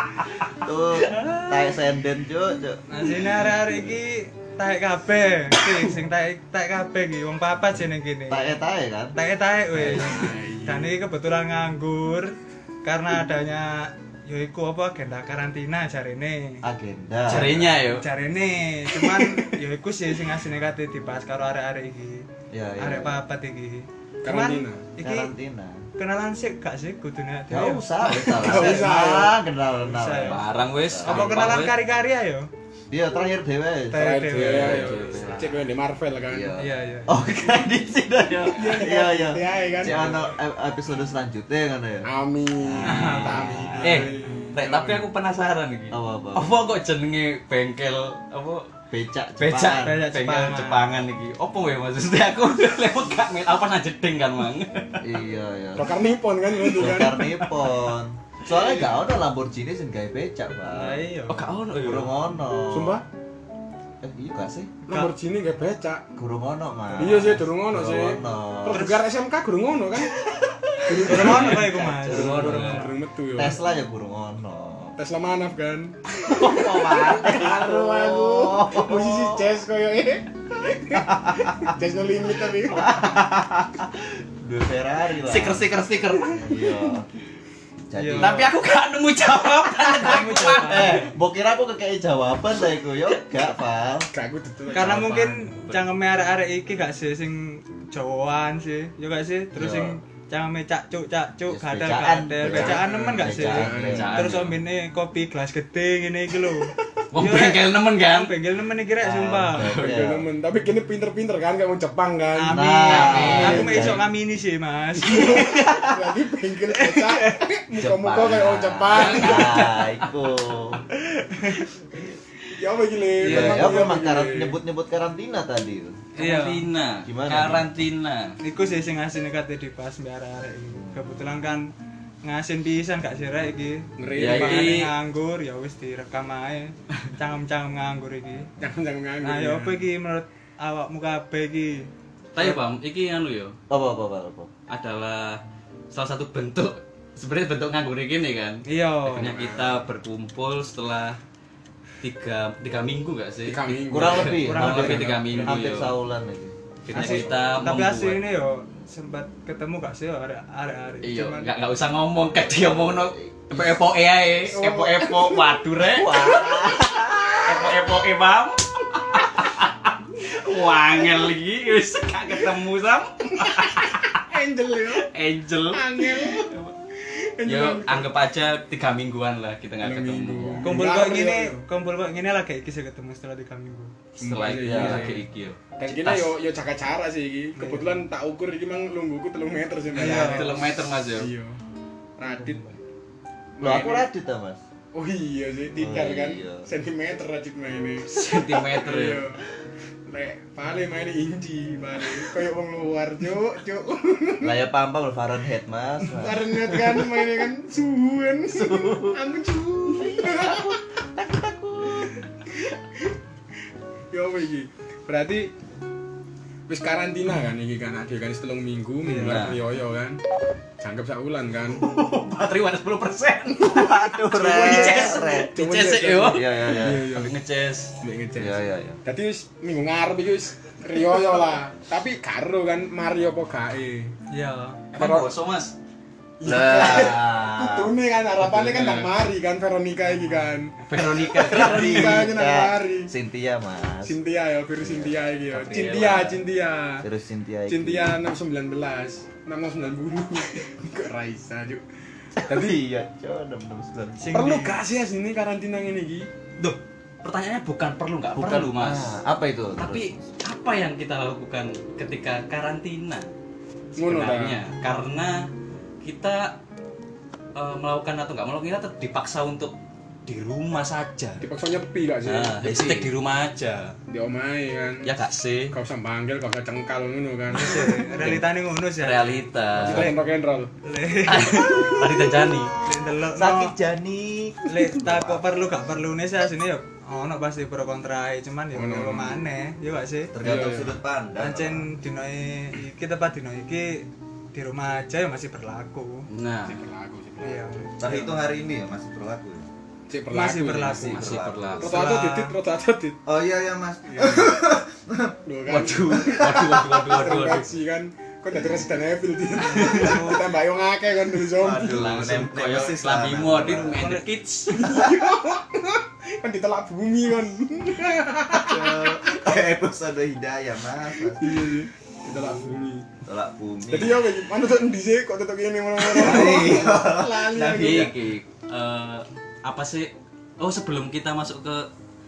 Tuh, kayak senden cuk, cuk. Nah, sini hari-hari iki taek kabeh. Sing sing taek taek kabeh iki wong papat jeneng kene. Tae tae kan. Taek taek wis. Dan ini kebetulan nganggur karena adanya yaiku apa agenda karantina cari ini. Agenda. Jarinya yo. Cari ini cuman yaiku sih sing asine kate dibahas karo arek-arek iki. Ya, ya. Arek papat iki. Karantina. Cuman, iki Karantina. kenalan sih gak sih kudune Gak dhewe ya? usah, wes lah. Gak usah. Ah, kenal kenal. Usah, ya. Barang wis. Apa kenalan kari-kari ayo? Dia terakhir dhewe. Terakhir. Terakhir Dewe. dia, ya. Dewe. Cek yang di Marvel kan. Iya. Iya iya. Oh, kan di sini ya. Iya, iya. Iya, iya, kan. Cek ono e- episode selanjutnya kan ya. Amin. Nah. Amin. Eh, Rek, tapi aku penasaran iki. Apa, apa? Apa kok jenenge bengkel apa Becak becak becak Jepang. bengkel Jepangan. Jepangan iki. Apa wae maksudnya aku lewat gak mel apa najedeng kan, Mang. Iya, iya. Dokar nipon kan itu kan. Golkar Nippon. Soalnya gak ada Lamborghini sing gawe becak, Lah Pak. iya. Oh, gak ono ya. Kurang ono. Sumpah, Eh, iya gak sih? Lamborghini gak becak. Kurang ono, Mas. Iya sih, durung ono Durung sih. ono. Pergegar SMK durung ono kan. Durung ono kok iku Mas. Durung ono. Durung metu yo. Tesla ya kurang ono. Tesla Manaf kan. Kok Karo aku musisi jazz koyo e. Jazz no limit tapi. Dua Ferrari lah. Stiker stiker stiker. Iya. Jadi Iya. Tapi aku gak nemu jawaban. Kamu coba. eh, mbok kira aku kekei jawaban ta iku yo gak, Pak. Gak aku duduk. Karena Apa? mungkin cangkeme arek-arek iki gak sih sing Jawaan sih, yo gak sih? Terus Yo. sing cangkeme cak cuk cak cuk Yes, gadel becaan. gadel, Becaan. becaan nemen gak sih? Becaan, becaan. Terus ombine kopi gelas gede ngene iki lho. Wong Yo, Rek. bengkel nemen kan. Wong bengkel nemen iki rek sumpah. Gak Iya. demen. tapi kini pinter-pinter kan kayak mau Jepang kan. Amin. Ah, Nah, Aku mau iya. iso kami ini sih, Mas. Lagi pinggir becak. Muka-muka Jepang. kayak orang Jepang. Nah, iku. Ya apa gini? Iya, apa emang karan- nyebut-nyebut karantina tadi? Iya. Karantina. Gimana? Karantina. Iku sih sing asine kate dibahas mbek arek-arek iki. Kebetulan kan ngasin pisan gak sih rek iki. Ngeri. Ya, Makane iki. nganggur ya wis direkam ae. Cangkem-cangkem nganggur iki. Jangan-jangan nganggur. Nah, ya apa iki menurut awakmu kabeh iki? Tapi Bang, iki anu yo Apa apa apa? apa? adalah salah satu bentuk sebenarnya bentuk nganggur gini kan. Iya. Akhirnya kita berkumpul setelah tiga tiga minggu gak sih? Tiga minggu. Kurang lebih. ya? Kurang hampir- lebih tiga minggu, Hampir ya. saulan lagi. Akhirnya Asli- kita tapi membuat asli ini yo sempat ketemu gak sih arek arek arek Iya, nggak nggak usah ngomong kayak dia ngomong no epo epo ae, Oh. epo epo waduh re, Wah, epo epo e bang. Wangel iki wis gak ketemu sam Angel ya. Angel. Angel. Yo anggap aja tiga mingguan lah kita Tiga nggak minggu. ketemu. kumpul kok Nggak, ngene iya, iya. kumpul kok ngene lagi iki sih ketemu setelah tiga minggu Setelah itu Iya. lagi iki yo. Dan kita yo yo jaga jarak sih iki. Kebetulan tak ukur iki mang lungguku 3 meter Nah, sih. Mas. Iya. Kilometer mas yo. Radit. lo aku radit ta, Mas. Oh iya sih tikar Oh, kan. iya. Sentimeter racik ini. Sentimeter ya. Iya. Lek paling main inci paling. Kayak wong luar cuk cuk. Lah ya pampang lho, Fahrenheit mas. Karena kan mainnya kan suhu kan. Aku suhu. Ya apa iki? Berarti wis karantina kan iki kan ada kan setelung minggu Iya. mulai rioyo kan. Jangkep sak wulan kan. Oh, Baterai wadah 10 persen. Waduh, Dices, re. dices yo. Iya iya iya. Iya iya. Tapi ngeces. Mbek ngecek. Iya iya iya. Dadi wis minggu ngarep iki wis riyoyo lah. Tapi karo kan Mario apa gae. Iya. Kan bosok mas. Nah, Lah. Kutune kan harapannya kan nang mari kan Veronica iki kan. Veronica. Veronica iki nang Nah, mari. Cynthia mas. Cynthia ya, virus Cynthia iki ya. Gabriela. Cynthia, Cynthia. Terus Cynthia. iki. Cynthia 619. 690. Kok Raisa juk. Dadi Iya, coba enam enam sembilan. Sing perlu di- gak sih ya sini karantina ngene iki? Duh, pertanyaannya bukan perlu nggak perlu mas. Ah, apa itu? Tapi apa yang kita lakukan ketika karantina? Ngono ta. Sebenarnya karena kita eh, melakukan atau nggak melakukan kita tetap dipaksa untuk di rumah saja. Dipaksa nyepi gak sih? Nah, hashtag di rumah aja. Di omahe kan. Ya gak sih? Gak usah manggil, gak usah cengkal ngono kan. realitane ngono sih. Realita. Kita yang rock and roll. Le, Tadi Tanjani. le ndelok. Terus? no. sakit janik. Le, tak kok perlu gak perlu nih sih sini yo. Ono pasti pro kontra cuman ya Ono. ngono maneh, ya gak sih? Tergantung Iya, iya. sudut pandang. Ancen dino i- iki tepat dino iki di rumah aja ya masih berlaku. Nah, Sik berlaku, sik berlaku. Iya. Tapi itu hari ini ya masih berlaku. ya? Sik berlaku. Masih ya. berlaku. masih berlaku. Roto atau titit, roto atau titit. Oh iya ya mas. Duh kan. Waduh, waduh, waduh, waduh, waduh, waduh. Reaksi kan. Kok jadi Resident Evil di. Kita bayong akeh kan dari zombie. Waduh, Langsung nem- koyo nemesis lah, Slappy Mas. Mo di Room and the Kids. Kan ditelak bumi kan. Eh, Episode hidayah mas. Mas. Iya, iya. Ditelak bumi. Tolak bumi. Jadi ya kayak mana tuh di sini kok tetep gini mana-mana. Iya. Lali lagi. Tapi- Jadi iya. eh, apa sih? Oh sebelum kita masuk ke